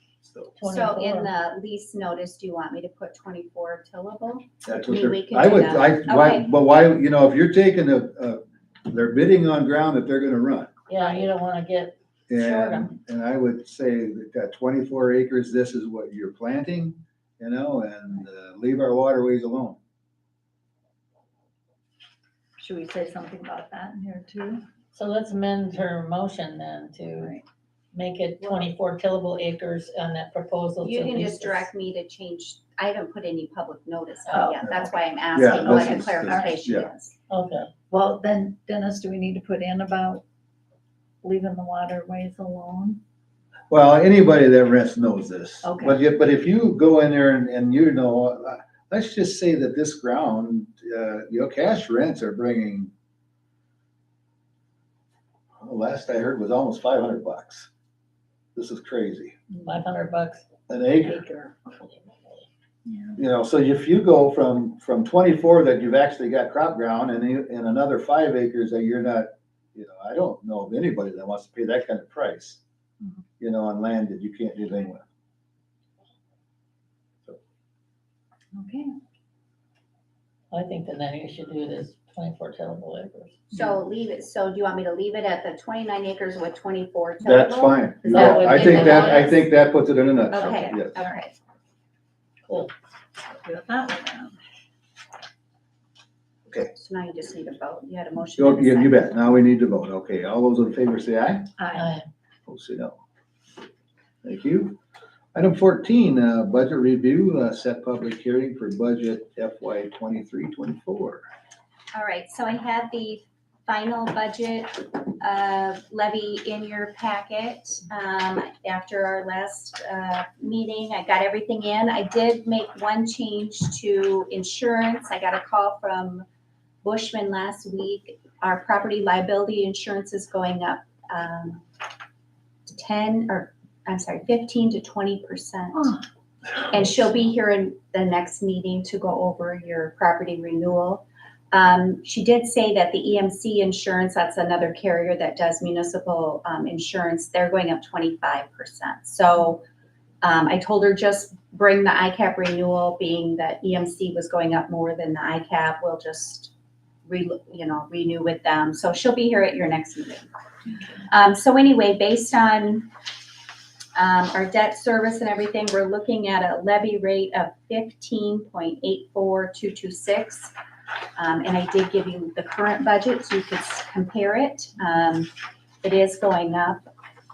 so So in 24. the lease notice, do you want me to put twenty-four tillable? that's what We- they're, we can I do would, that. I, why, Okay. but why, you know, if you're taking a, a, they're bidding on ground that they're gonna run. Yeah, you don't wanna get, Sure. And, and I would say that that twenty-four acres, this is what you're planting, you know, and uh, leave our waterways alone. Should we say something about that in here too? so let's amend her motion then to Right. make it twenty-four tillable acres on that proposal. You to can lease just this. direct me to change, I haven't put any public notice Oh. out yet. That's why I'm Yeah, asking what okay. the clarification is. Okay, Well, then Dennis, do we need to put in about leaving the waterways alone? Well, anybody that rents knows this. Okay. But if, but if you go in there and, and you know, uh, let's just say that this ground, uh, your cash rents are bringing, well, last I heard was almost five hundred bucks. This is crazy, five hundred bucks. an acre. Acre. You know, so if you go from, from twenty-four that you've actually got crop ground and, you- and another five acres that you're not, you know, I don't know of anybody that wants to pay that kind of price, Mm-hmm. Mhm. you know, on land that you can't do anything with. Okay. I think the next you should do it is twenty-four tillable acres. So leave it, so do you want me to leave it at the twenty-nine acres with twenty-four tillable? That's fine. Is that Yeah, what I they think did that, I last? think that puts it in a nutshell. Okay, yes. all right. Do it that way then. So now you just need a vote. You had a motion. and a So, Oh, You second. you bet. Now we need to vote. Okay, all those in favor say aye. Aye. Aye. Opposed say no. Thank you. Item fourteen, uh, budget review, uh, set public hearing for budget FY twenty-three, twenty-four. All right, so I had the final budget uh, levy in your packet. Um, After our last uh, meeting, I got everything in. I did make one change to insurance. I got a call from Bushman last week. Our property liability insurance is going up um, ten, or, I'm sorry, fifteen to twenty percent. Oh. And she'll be here in the next meeting to go over your property renewal. Um, she did say that the EMC insurance, that's another carrier that does municipal, um, insurance, they're going up twenty-five percent. So, um, I told her just bring the ICAP renewal, being that EMC was going up more than the ICAP, we'll just re, you know, renew with them. So she'll be here at your next meeting. Um, so anyway, based on, um, our debt service and everything, we're looking at a levy rate of fifteen point eight four two two six. Um, and I did give you the current budget, so you could s- compare it. Um, it is going up,